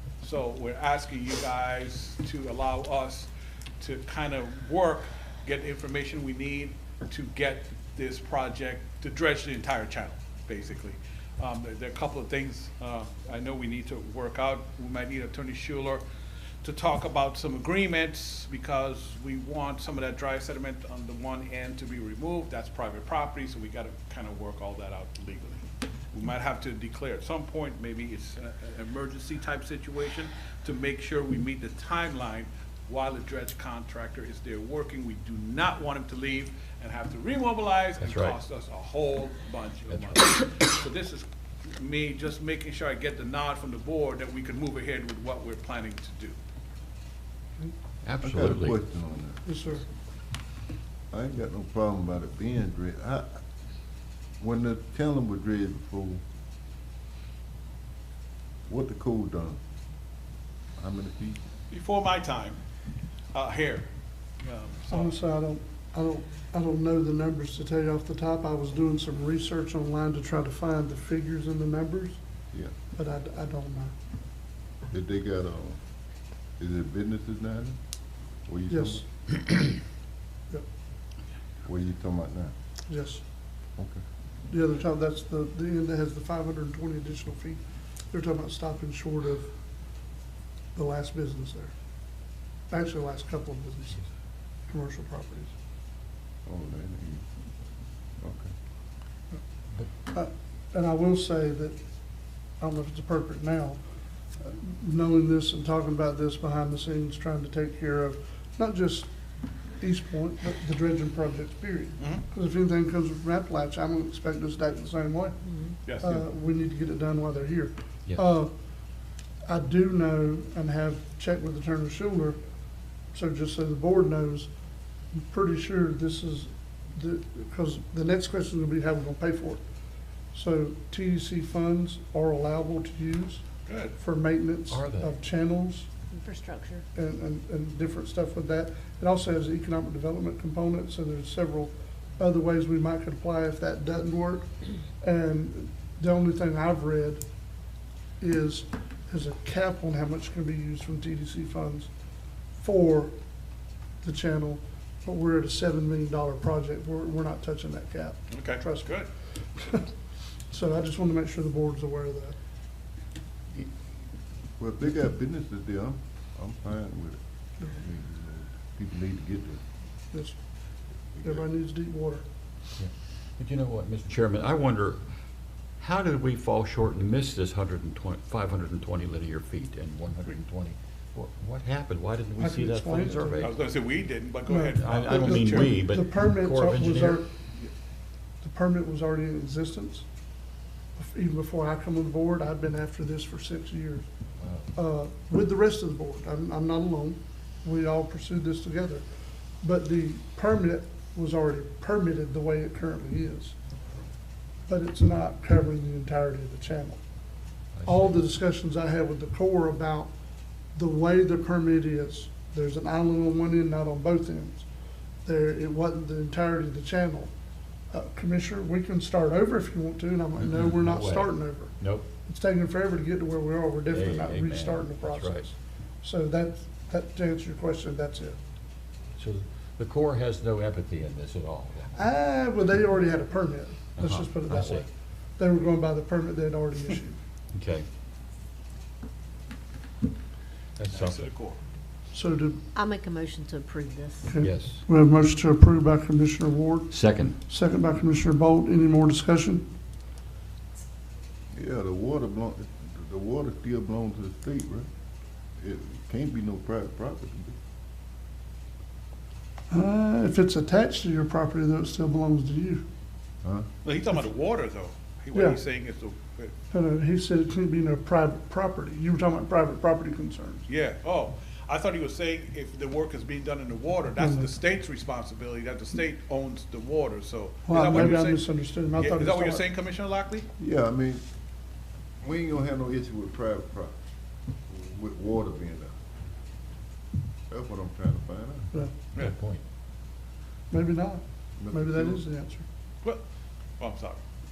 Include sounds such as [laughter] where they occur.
So we're asking you guys to allow us to kind of work, get the information we need to get this project, to dredge the entire channel, basically. Um, there, there are a couple of things, uh, I know we need to work out. We might need Attorney Schuler to talk about some agreements because we want some of that dry sediment on the one end to be removed. That's private property, so we gotta kind of work all that out legally. We might have to declare at some point, maybe it's a- an emergency type situation to make sure we meet the timeline while the dredge contractor is there working. We do not want him to leave and have to remobilize and That's right. cost us a whole bunch of money. So this is me just making sure I get the nod from the board that we can move ahead with what we're planning to do. I got a Absolutely. question on Yes, sir. that. I ain't got no problem about it being dredged. I, when the channel was dredged before, what the code done? How many feet? Before my time, uh, here. um, so- Honestly, I don't, I don't, I don't know the numbers to tell you off the top. I was doing some research online to try to find the figures and the numbers, Yeah, but I, I don't know. did they got, uh, is it businesses now? then? What you talking Yes, [clears throat] about? What are you talking about now? yes. Okay. The other time, that's the, the end that has the five hundred and twenty additional feet. They're talking about stopping short of the last business there. Actually, the last couple of businesses, commercial properties. Oh, that ain't, okay. Uh, And I will say that, I don't know if it's appropriate now, uh, knowing this and talking about this behind the scenes, trying to take care of not just East Point, but the dredging projects, period. Mhm. Because if anything comes from Appalachia, I don't expect us to act the same way. Yes, Uh, We need to get it done while they're here. Yes. Uh, I do know and have checked with Attorney Schuler, so just so the board knows, I'm pretty sure this is, the because the next question will be how we're gonna pay for it. So TDC funds are allowable to use good. for maintenance Are they? of channels Infrastructure. and, and, and different stuff with that. It also has an economic development component, so there's several other ways we might could apply if that doesn't work. And the only thing I've read is, there's a cap on how much can be used from TDC funds for the channel, but we're at a seven million dollar project, we're, we're not touching that cap. Okay, Trust me. good. So I just want to make sure the board's aware of that. Well, if they got businesses there, I'm, I'm fine with it. I mean, you know, People need to get there. This, everybody needs deep water. But you know what, Mr. Chairman, I wonder, how did we fall short and miss this 120, 520 linear feet and 120? What- What happened? Why didn't I we can see that explain it flood to you. survey? I was gonna say we didn't, but go No, ahead. I- I don't Mr. mean Chairman. we, but The permit Corps of was, al- Engineer? the permit was already in existence. Even before I come on board, I've been after this for six years, uh, with the rest of the board. I'm, I'm not alone. We all pursued this together. But the permit was already permitted the way it currently is. But it's not covering the entirety of the channel. All the discussions I had with the Corps about the way the permit is, there's an island on one end, not on both ends. There, it wasn't the entirety of the channel. Uh, Commissioner, we can start over if you want to, and I'm like, no, we're not No way. starting over. Nope. It's taking forever to get to where we are, we're definitely not Amen. restarting the That's right. process. So that, that, to answer your question, that's it. So the Corps has no empathy in this at all? Ah, well, they already had a permit, let's Uh-huh, just put it I that see. way. They were going by the permit they'd already issued. Okay. That's Nice to the something, core. So do, I make a motion to approve this. [laughs] yes. we have a motion to approve by Commissioner Ward, Second. second by Commissioner Bolt, any more discussion? Yeah, the water belong, the water still belongs to the state, right? It can't be no private property. Uh, if it's attached to your property, though, it still belongs to you. No, he's talking about the water, though. He- What Yeah. he's saying is, the No, no, uh, he said it couldn't be no private property. You were talking about private property concerns. yeah, oh, I thought he was saying if the work is being done in the water, that's Mhm. the state's responsibility, that the state owns the water, so. is Well, that what maybe you're I saying? misunderstood him. I Yeah, thought he Is that was what you're talking- saying, Commissioner Lockley? Yeah, I mean, we ain't gonna have no issue with private property, with water being there. That's what I'm trying to find out. Yeah, Yeah. Good point. Maybe not. Mr. Maybe that Chairman, is the answer. Well, oh, I'm sorry.